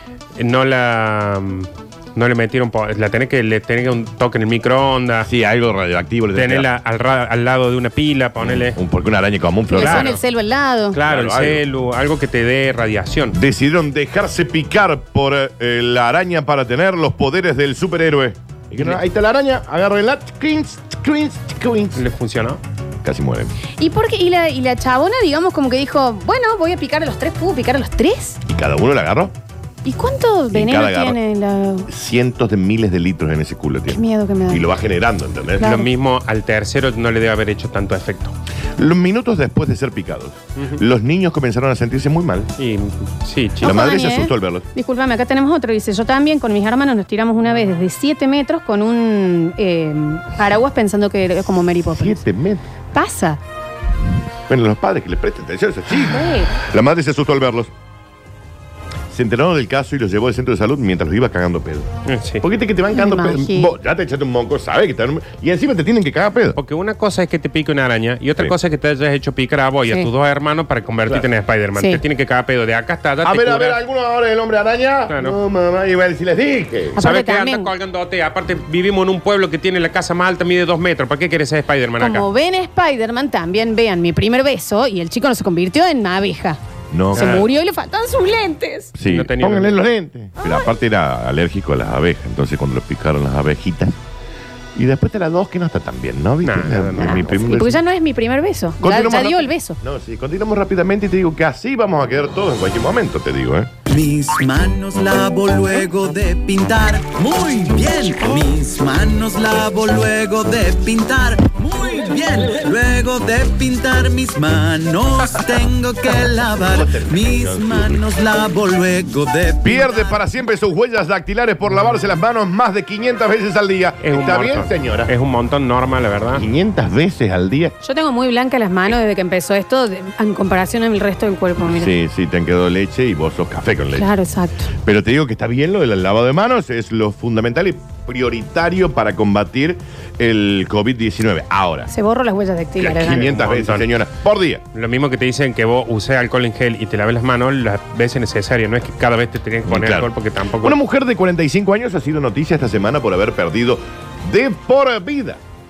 No la. No le metieron. po- La tenés que le tenés que un toque en el microondas. Sí, algo radioactivo. le tenés que Tenerla al, ra- al lado de una pila, ponele. dar. Mm, Un- Porque una araña común, Que pero son claro. el celo al lado. Claro, el Claro, algo. celu, algo que te dé radiación. Decidieron dejarse picar por eh, la araña para tener los poderes del superhéroe. Dijeron, ahí está la araña, agárrenla, tquins, tquins, tquins. ¿Le funcionó? Casi mueren. ¿Y, por qué? ¿Y, la, y la chabona, digamos, como que dijo, bueno, voy a picar a los tres, ¿puedo picar a los tres? ¿Y cada uno la agarró? ¿Y cuánto veneno cada garra- tiene la... Cientos de miles de litros en ese culo Qué tiene. miedo que me da. Y lo va generando, ¿entendés? Claro. Lo mismo al tercero no le debe haber hecho tanto efecto. Los minutos después de ser picados, los niños comenzaron a sentirse muy mal. Y sí, La chicos. Ojo, madre Dani, se ¿eh? asustó al verlo. Disculpame, acá tenemos otro. Dice, yo también con mis hermanos nos tiramos una vez desde 7 metros con un eh, paraguas pensando que era como Mary Poppins. Siete metros. Pasa. Bueno, los padres que le presten atención a esos chicos. Sí. La madre se asustó al verlos. Se enteraron del caso y los llevó al centro de salud mientras los iba cagando pedo. Eh, sí. Porque te, que te van Me cagando pedo. imagino. Vos ya te echaste un monco, sabes que te dan un- Y encima te tienen que cagar pedo. Porque una cosa es que te pique una araña y otra Sí. cosa es que te hayas hecho picar a vos y Sí. a tus dos hermanos para convertirte Claro. en Spider-Man. Sí. Te tiene que cagar pedo de acá hasta allá. A te ver, a cura. ver, ¿alguno ahora es el hombre araña? Claro. No, mamá, iba a decir, les dije. Aparte ¿Sabes qué? también- Anda colgándote. Aparte, vivimos en un pueblo que tiene la casa más alta, mide dos metros. ¿Para qué quieres ser Spider-Man acá? Como ven Spider-Man, también vean mi primer beso y el chico no se convirtió en una abeja. No, eh, Se murió y le faltan sus lentes. Sí, No tenía pónganle los los lentes. Pero aparte era alérgico a las abejas, entonces cuando lo picaron las abejitas. Y después te la dos que no está tan bien, ¿no? ¿Viste? No, no, no, Mi- Ah, mi sí, primer porque beso. ya no es mi primer beso. Ya- Ya, Continuamos dio rápido. el beso. No, sí, continuamos rápidamente y te digo que así vamos a quedar todos en cualquier momento, te digo, ¿eh? Mis manos lavo luego de pintar. Muy bien. Mis manos lavo luego de pintar. Muy bien. Luego de pintar mis manos tengo que lavar. Mis manos lavo luego de pintar. Pierde para siempre sus huellas dactilares por lavarse las manos más de 500 veces al día. Es un ¿Está bien, montón. señora? Es un montón normal, la verdad. 500 veces al día. Yo tengo muy blancas las manos desde que empezó esto de- en comparación al resto del cuerpo. Mira. Sí, sí, te han quedado leche y vos sos café con leche. Claro, exacto. Pero te digo que está bien lo del lavado de manos, es lo fundamental y prioritario para combatir el COVID-19. Ahora, Se borró las huellas de actividad. las 500 Un veces, montón. señora, por día. Lo mismo que te dicen que vos usé alcohol en gel y te laves las manos las veces necesarias. No es que cada vez te tenías que poner Claro. alcohol porque tampoco. Una mujer de 45 años ha sido noticia esta semana por haber perdido de por vida